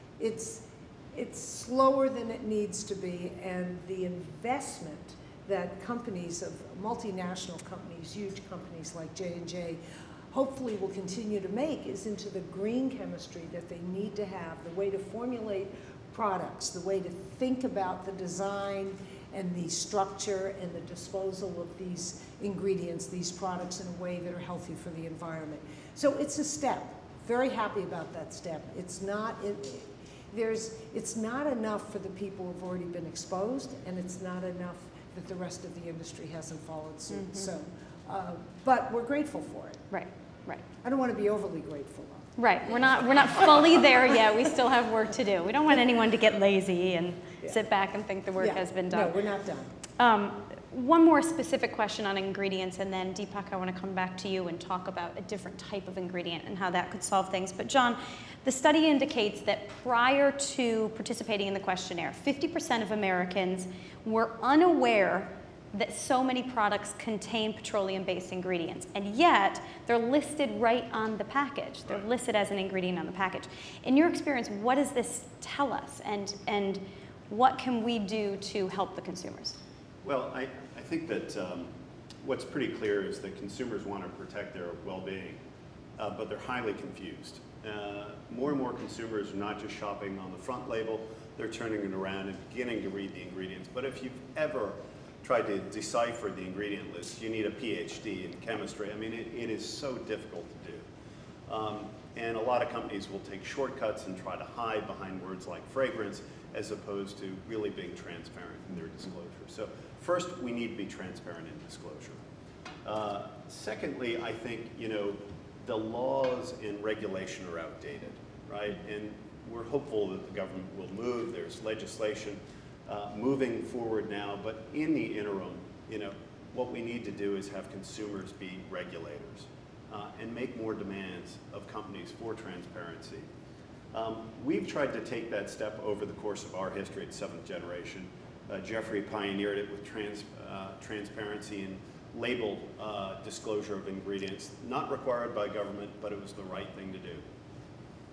It's, it's slower than it needs to be, and the investment that companies of multinational companies, huge companies like J&J, hopefully will continue to make is into the green chemistry that they need to have, the way to formulate products, the way to think about the design and the structure and the disposal of these ingredients, these products in a way that are healthy for the environment. So it's a step. Very happy about that step. It's not, it, there's, it's not enough for the people who've already been exposed, and it's not enough that the rest of the industry hasn't followed suit. So, uh, but we're grateful for it. Right, right. I don't want to be overly grateful. Right, we're not, we're not fully there yet. We still have work to do. We don't want anyone to get lazy and Yeah. sit back and think the work Yeah. has been done. No, we're not done. Um, one more specific question on ingredients, and then Deepak, I want to come back to you and talk about a different type of ingredient and how that could solve things. But John, the study indicates that prior to participating in the questionnaire, 50% of Americans were unaware that so many products contain petroleum-based ingredients, and yet they're listed right on the package. They're listed as an ingredient on the package. In your experience, what does this tell us, and, and what can we do to help the consumers? Well, I, I think that um, what's pretty clear is that consumers want to protect their well-being, uh, but they're highly confused. Uh, more and more consumers are not just shopping on the front label, they're turning it around and beginning to read the ingredients. But if you've ever tried to decipher the ingredient list, you need a PhD in chemistry. I mean, it, it is so difficult to do. Um, and a lot of companies will take shortcuts and try to hide behind words like fragrance as opposed to really being transparent in their disclosure. So first, we need to be transparent in disclosure. Uh, secondly, I think, you know, the laws and regulation are outdated, right? And we're hopeful that the government will move. There's legislation uh, moving forward now, but in the interim, you know, what we need to do is have consumers be regulators uh, and make more demands of companies for transparency. Um, we've tried to take that step over the course of our history at seventh generation. Uh, Jeffrey pioneered it with trans, uh, transparency and label uh, disclosure of ingredients, not required by government, but it was the right thing to do.